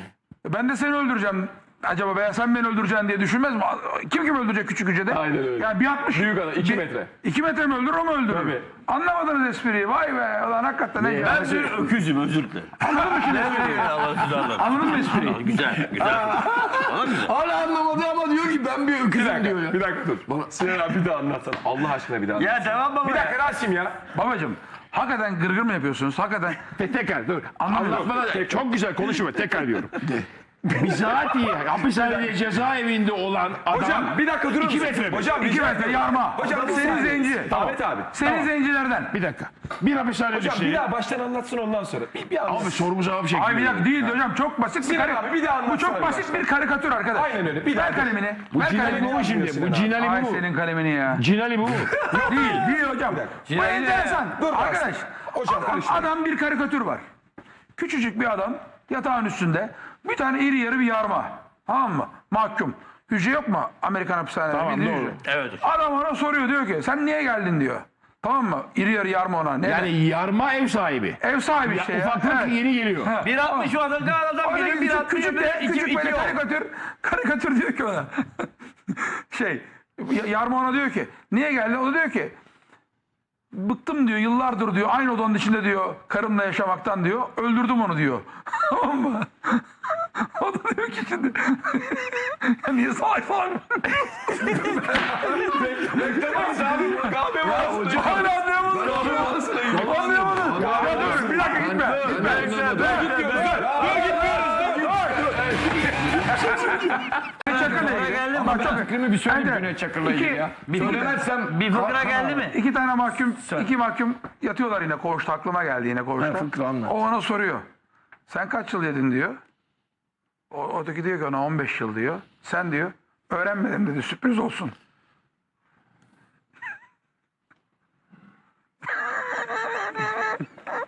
ben de seni öldüreceğim. Acaba veya sen beni öldüreceksin diye düşünmez mi? Kim kim öldürecek küçük hücrede? Aynen öyle. Yani bir 60. Büyük adam, iki bir- metre. iki metre mi öldürür o mu öldürür? Tabii. Anlamadınız espriyi. Vay be. Ulan hakikaten ne Ben seni öküzüm özür dilerim. Anladın mı şimdi espriyi? Anladın mı espriyi? Güzel, güzel. Güzel. Hala anlamadı ama diyor ki ben bir Bir öküzüm diyor ya. bir dakika dur. Sinan abi bir daha anlatsana. Allah aşkına bir daha anlat. Ya devam baba. Bir dakika Rasim ya. Babacım hakikaten gırgır mı yapıyorsunuz? Hakikaten Tekrar dur. Anlamıyorum. Anlatma da çok güzel konuşma tekrar diyorum. Bizatihi hapishanede cezaevinde olan adam Hocam bir dakika İki musun? metre mi? Hocam iki rica metre ederim. yarma. Hocam bir senin zenci. Ahmet abi. Senin zencilerden. bir dakika. Bir hapishane Hocam bir düşünelim. daha baştan anlatsın ondan sonra. Bir, bir anlat. Abi sorumuz cevap şeklinde. Ay bir dakika değil hocam çok basit bir Sinan abi, bir daha Bu anlatsana çok basit baştan. bir karikatür arkadaş. Aynen öyle, bir Ver daha. kalemini. Bu Ver Cinali bu mu kalemini. şimdi? Bu Cinali Ay bu mu? senin kalemini ya. Cinali bu mu? Değil, değil hocam. Bu Cinali ne enteresan. Dur Arkadaş. Hocam adam, karıştırma. adam bir karikatür var. Küçücük bir adam yatağın üstünde bir tane iri yarı bir yarma. Tamam mı? Mahkum. Hücre yok mu Amerikan hapishanelerinde? Tamam, doğru. hücre. Evet. Adam ona soruyor diyor ki sen niye geldin diyor. Tamam mı? İri yarı yarma ona. Neden? Yani yarma ev sahibi. Ev sahibi Ya, işte ya. ufaklık Evet. yeni geliyor. Ha. 1.60 o adam adam Orada geliyor küçük, 1.60 küçük, de, iki, küçük iki böyle karikatür, karikatür diyor ki ona. şey, Yarma ona diyor ki, niye geldi? O da diyor ki, bıktım diyor, yıllardır diyor, aynı odanın içinde diyor, karımla yaşamaktan diyor, öldürdüm onu diyor. Tamam mı? o da diyor ki şimdi, ya niye salak salak? Beklemeyiz abi. Kahve var. Hala anlayamadın. Anlayamadın. Ya dur, bir dakika gitme. Gitme. Dur, gitmiyoruz. Dur, gitmiyoruz. Dur. İlgili. geldi? Ama Ben çok- Fikrimi bir söyle Bence Cüneyt Çakır'la ilgili ya. Bir fıkra, bir fıkra geldi mi? İki tane mahkum, iki mahkum yatıyorlar yine koğuşta. Aklıma geldi yine koğuşta. fıkra anlat. O ona soruyor. Sen kaç yıl yedin diyor. O, öteki diyor ki ona 15 yıl diyor. Sen diyor öğrenmedim dedi sürpriz olsun.